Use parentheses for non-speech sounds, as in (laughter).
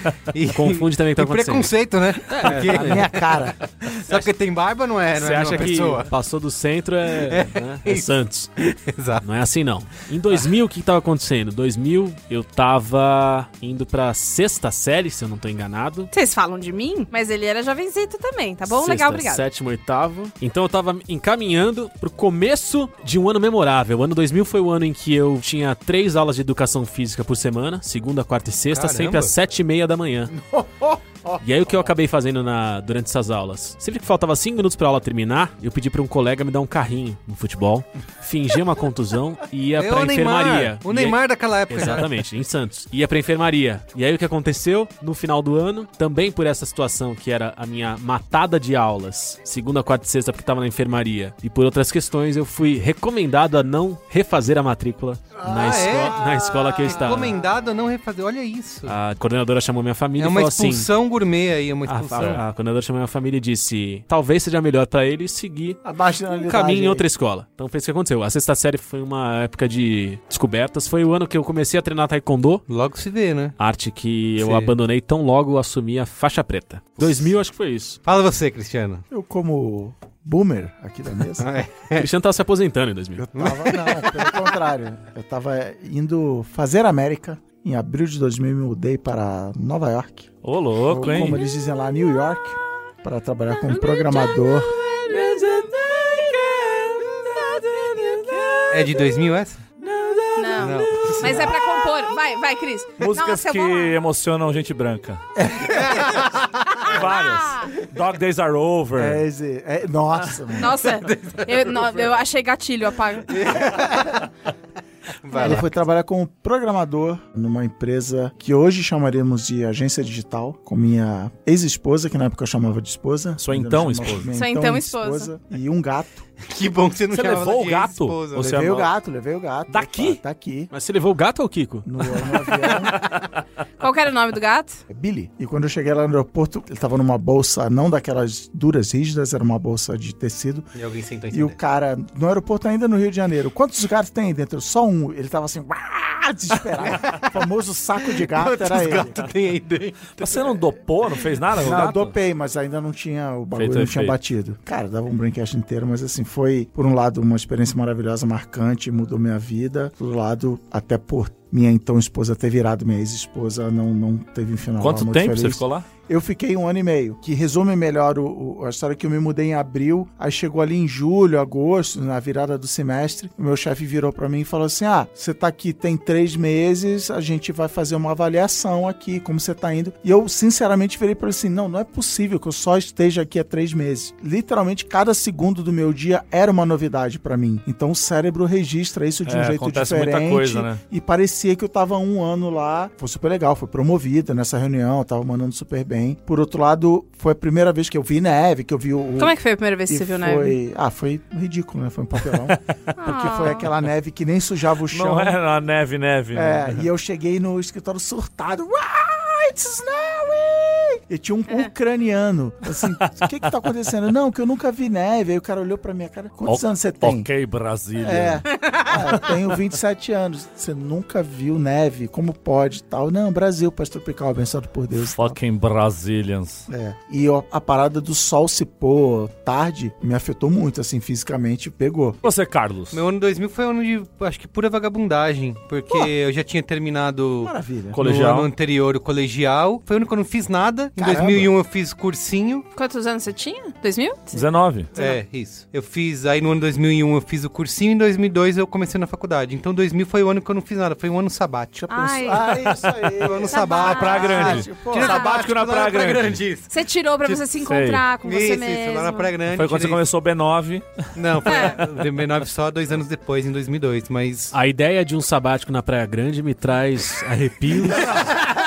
E- Confunde também o que tá e acontecendo. É. preconceito, né? A minha cara. Porque, só porque tem barba não é, não Você é a acha mesma que pessoa. passou do centro (laughs) é, né, é isso. Santos. Exato. Não é assim, não. Em 2000, o que que tava acontecendo? 2000, eu tava indo pra sexta série, se eu não tô enganado. Vocês falam de mim, mas ele era jovenzito também, tá bom? Sexta, Legal, obrigado. Sétimo, oitavo. Então eu tava encaminhando pro começo de um ano memorável. O ano 2000 foi o ano em que eu tinha três aulas de educação física por semana, segunda, quarta e sexta, Caramba. sempre às sete e meia da (laughs) manhã. e aí o que eu acabei fazendo na- durante essas aulas? Sempre que faltava cinco minutos pra aula terminar, eu pedi pra um colega me dar um carrinho no futebol, fingia uma contusão e ia É pra o Neymar. enfermaria. O E aí- Neymar daquela época. já. Exatamente, em Santos. Ia pra enfermaria. E aí o que aconteceu? No final do ano, também por essa situação que era a minha matada de aulas, segunda, quarta e sexta, porque tava na enfermaria, e por outras questões, eu fui recomendado a não refazer a matrícula na, Ah, esco- é? na escola que eu estava. Recomendado a não refazer. Olha isso. A coordenadora chamou minha família é e uma falou assim. Ah, expulsão gourmet aí, é uma A, expulsão. a, a coordenadora chamou minha família e disse: talvez seja melhor pra ele seguir Abaixo da um realidade caminho em aí. é. outra escola. Então foi isso que aconteceu. A sexta série foi uma época de descobertas. Foi o ano que eu comecei a treinar taekwondo. Logo se vê, né? Arte que Sim. eu abandonei tão logo eu assumi a faixa preta. 2000, acho que foi isso. Fala você, Cristiano. Eu, como boomer aqui da mesa, O Cristiano tava se aposentando em 2000. Eu tava, não, pelo contrário. Eu tava indo fazer América. Em abril de 2000 me mudei para Nova York. Ô, louco, ou, como hein? eles dizem lá, New York. Para trabalhar como programador. É de 2000 essa? Não. Mas é pra compor. Vai, vai, Cris. Músicas Nossa, eu que vou lá. emocionam gente branca. (laughs) Ah, Várias. Dog Days Are Over. É, esse- é- nossa, mano. Nossa, eu, no- eu achei gatilho, apaga. Vai Ele lá. foi trabalhar como programador numa empresa que hoje chamaríamos de agência digital, com minha ex-esposa, que na época eu chamava de esposa. Sua Ainda então não chamava- esposa. minha Sua então E um gato. (laughs) Que bom que você não Você chamava levou ela o de gato? ex-esposa, Ou né? você- Levei amou- o gato, Tá, levei o gato. Daqui? Opa, Daqui. Mas você levou o gato ou o Kiko? No, no avião. Qual que era o nome do gato? É (laughs) Billy. E quando eu cheguei lá no aeroporto, ele tava numa bolsa, não daquelas duras rígidas, era uma bolsa de tecido. E alguém sentou em E cima o dele. cara, no aeroporto ainda no Rio de Janeiro, quantos gatos tem aí dentro? Só um. Ele tava assim, (laughs) "Uá", desesperado. o famoso saco de gato era ele. gatos tem aí dentro? Mas Você não dopou, não fez nada? com o Não, eu gato? dopei, mas ainda não tinha. O bagulho Feito não tinha efeito. batido. Cara, dava um brinquedo inteiro, mas assim, foi, por um lado, uma experiência maravilhosa, marcante, mudou minha vida. Por outro lado, até por minha então esposa ter virado minha ex-esposa, não, não teve um final. Quanto muito tempo você feliz. ficou lá? Eu fiquei um ano e meio, que resume melhor o- o- a história que eu me mudei em abril, aí chegou ali em julho, agosto, na virada do semestre, o meu chefe virou pra mim e falou assim, ah, você tá aqui tem três meses, a gente vai fazer uma avaliação aqui, como você tá indo. E eu, sinceramente, virei pra ele assim, não, não é possível que eu só esteja aqui há três meses. Literalmente, cada segundo do meu dia era uma novidade pra mim. Então, o cérebro registra isso de um É, jeito acontece muita diferente. coisa, né? E parecia que eu tava há um ano lá. Foi super legal, foi promovida nessa reunião, tava mandando super bem. Por outro lado, foi a primeira vez que eu vi neve, que eu vi o. Como é que foi a primeira vez que você viu foi... neve? Ah. Ah, foi ridículo, né? Foi (laughs) um papelão. porque foi aquela neve que nem sujava o chão. Não era uma neve, neve. né? É, e eu cheguei no escritório surtado. "Ah, It's snowing! E tinha um É. ucraniano. Assim, o que que tá acontecendo? Não, que eu nunca vi neve. Aí o cara olhou pra minha cara. Quantos O- anos você tem? Ok, Brasília. assim, É. Ah, eu tenho 27 anos. Você nunca viu neve? Como pode tal? Não, Brasil, país tropical, abençoado por Deus. tá tal. Fucking Brazilians. É. E ó, a parada do sol se pôr tarde me afetou muito, assim, fisicamente, pegou. Você, Carlos. Meu ano 2000 foi um ano de, acho que, pura vagabundagem. Porque eu já tinha terminado Maravilha. Colegial. no ano anterior o colegial. Foi o único que eu não fiz nada. Em Caramba. 2001 eu fiz cursinho. Quantos anos você tinha? 2000? 19. É, isso. Eu fiz, aí no ano 2001 eu fiz o cursinho, em 2002 eu comecei na faculdade. Então 2000 foi o ano que eu não fiz nada, foi um ano sabático. Ai. Ah, isso (laughs) aí. Foi um ano sabático. Praia Grande. Pô, Tira sabático na lá Praia Grande. isso. Você tirou pra você se encontrar com você Isso, mesmo. É. isso, lá na Praia Grande. Foi quando você tirei- começou o B9. Não, foi o 9 só dois anos depois, em 2002, mas... A ideia de um sabático na Praia Grande me traz arrepios. (laughs)